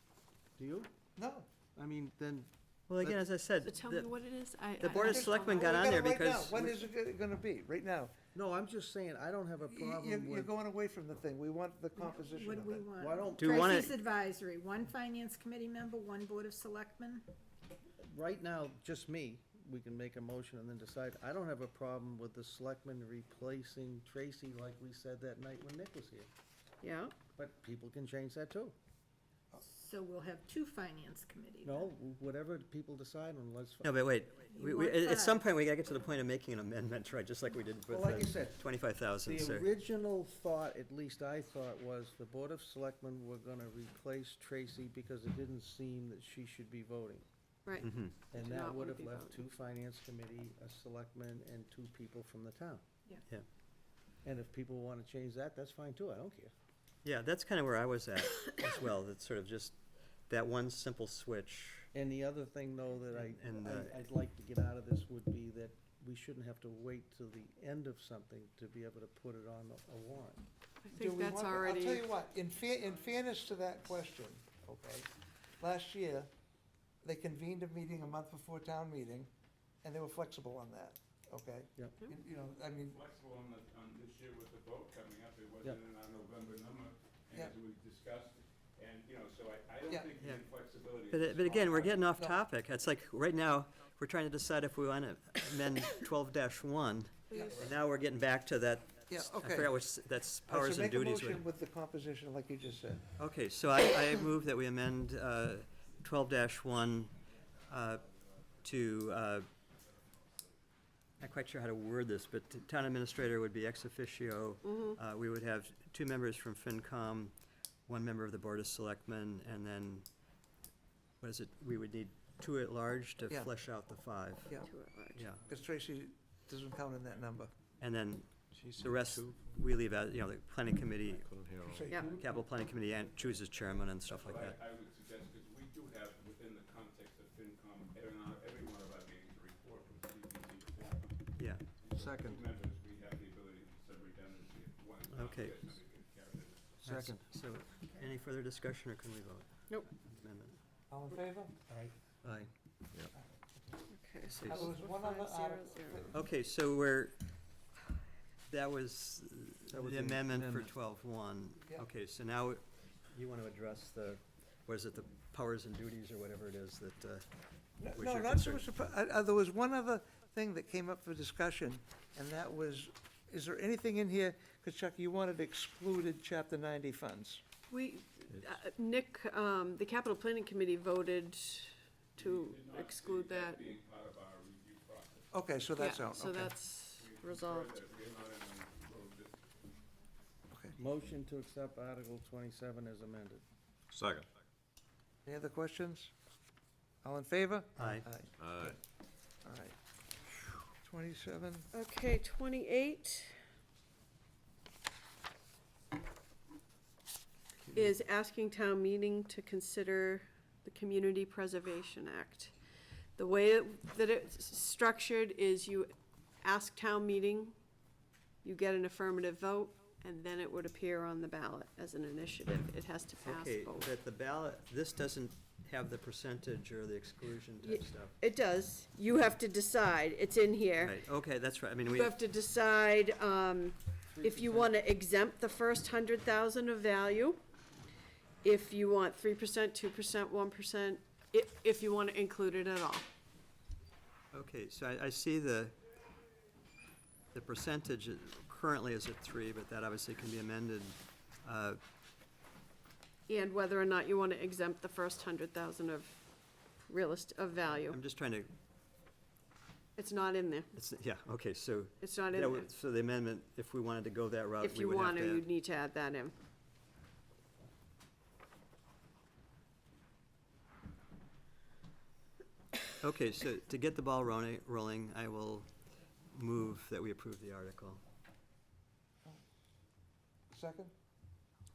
Do you? No. I mean, then, Well, again, as I said, So tell me the what it is. I- the I- Board of I- Selectmen got Well, on we there gotta- right now, because, What is it go- gonna be, right now? no, I'm just saying, I don't have a y- y- You're, problem you're with, going away from the thing, we want the composition What of do we it. want? why don't, Do you wanna- Trustees advisory, one finance committee member, one board of selectmen. right now, just me, we can make a motion and then decide. I don't have a problem with the selectmen replacing Tracy like we said that night when Nick was here. Yeah. But people can change that too. So we'll have two finance committees. No, whatever people decide on, let's. no, but wait, we, You we, want at at some five. point, we gotta get to the point of making an amendment, right, just like we did Well, like you with the said, twenty-five thousand, The so. original thought, at least I thought, was the Board of Selectmen were gonna replace Tracy because it didn't seem that she should be voting. Right. Mm-hmm. And Did that not would wanna have be left voting. two finance committee, a selectman, and two people from the town. Yeah. Yeah. And if people wanna change that, that's fine too, I don't care. Yeah, that's kinda where I was at as well, that's sort of just that one simple switch. And the other thing, though, that I, And, uh, I- I'd like to get out of this would be that we shouldn't have to wait till the end of something to be able to put it on a warrant. I Do think we that's want- I'll tell you already, what, in fair, in fairness to that question, okay, last year, they convened a meeting a month before town meeting, and they were flexible on that, okay? Yep. You you know, I mean, Flexible on the, on this year with the vote coming up, it wasn't in our November number, and Yeah. as we discussed. And, you know, so I, I don't Yeah. think Yeah. the flexibility. But, is uh, but again, we're small. getting off No. topic, it's like, right now, we're trying to decide if we wanna amend twelve one, yeah, and now we're getting back to that, yeah, I okay. forgot which, that's All right, powers so and Make duties. a with- motion with the composition like you just said. Okay, so I, I move that we amend uh, twelve one uh, to, uh, not quite sure how to word this, but the town administrator would be ex officio. Uh, We would have two members from FinCom, one member of the Board of Selectmen, and then, what is it, we would need two at large to Yeah. flesh out the five. Yeah, Yeah, because Tracy doesn't count in that number. and then the rest, we leave out, you know, the planning committee, Tracy, Yeah. who- capital planning committee and chooses chairman and stuff like But I- that. I would suggest, because we do have, within the context of FinCom, every one- every one of our meetings, a report from CPC. FinCom. Yeah, So Second. Two members, we have the ability to sub redundancy if one. is not Okay. there, somebody can carry it. Second. So, any further discussion, or can we vote? Nope. Amendment. All in favor? Aye. okay, so Please. Uh, there was one other Five, zero, article- zero. Okay, so we're, that was the That was the amendment for amendment. twelve-one. Yeah. Okay, so now, you want to address the, what is it, the powers and duties, or whatever it is that, uh, No, was no, your not so concern? much, the pro- uh, uh, there was one other thing that came up for discussion, and that was, is there anything in here, because Chuck, you wanted excluded Chapter 90 funds. We, uh, Nick, um, the Capital Planning Committee voted We to did not see exclude that. Being part of our review process. Okay, so that's Yeah, out, So okay. that's We prefer resolved. that We're not in a little dis- Motion to accept Article twenty-seven as amended. Second. Any other questions? All in favor? Aye. Aye. All right. 27, Okay, twenty-eight is asking town meeting to consider the Community Preservation Act. The way it- that it's structured is you ask town meeting, you get an affirmative vote, and then it would appear on the ballot as an initiative. It has to pass Okay, both. that the ballot, this doesn't have the percentage or the exclusion Ye- type stuff. It does. You have to decide. It's in here. Right, okay, that's right, I mean, we, You have to decide um, if you want to exempt the first 100,000 of value, if you want 3%, 2%, 1%, i- if you want to include it at all. okay, so I, I see the, the percentage is- currently is at three, but that obviously can be amended. Uh, And whether or not you want to exempt the first 100,000 of real estate, of value. I'm just trying to, It's not in there. it's, yeah, okay, so. It's not in That there. would- So the amendment, if we wanted to go that route, If we you would have want to, to. you'd need to add that in. Okay, so to get the ball rolling, rolling, I will move that we approve the article. second?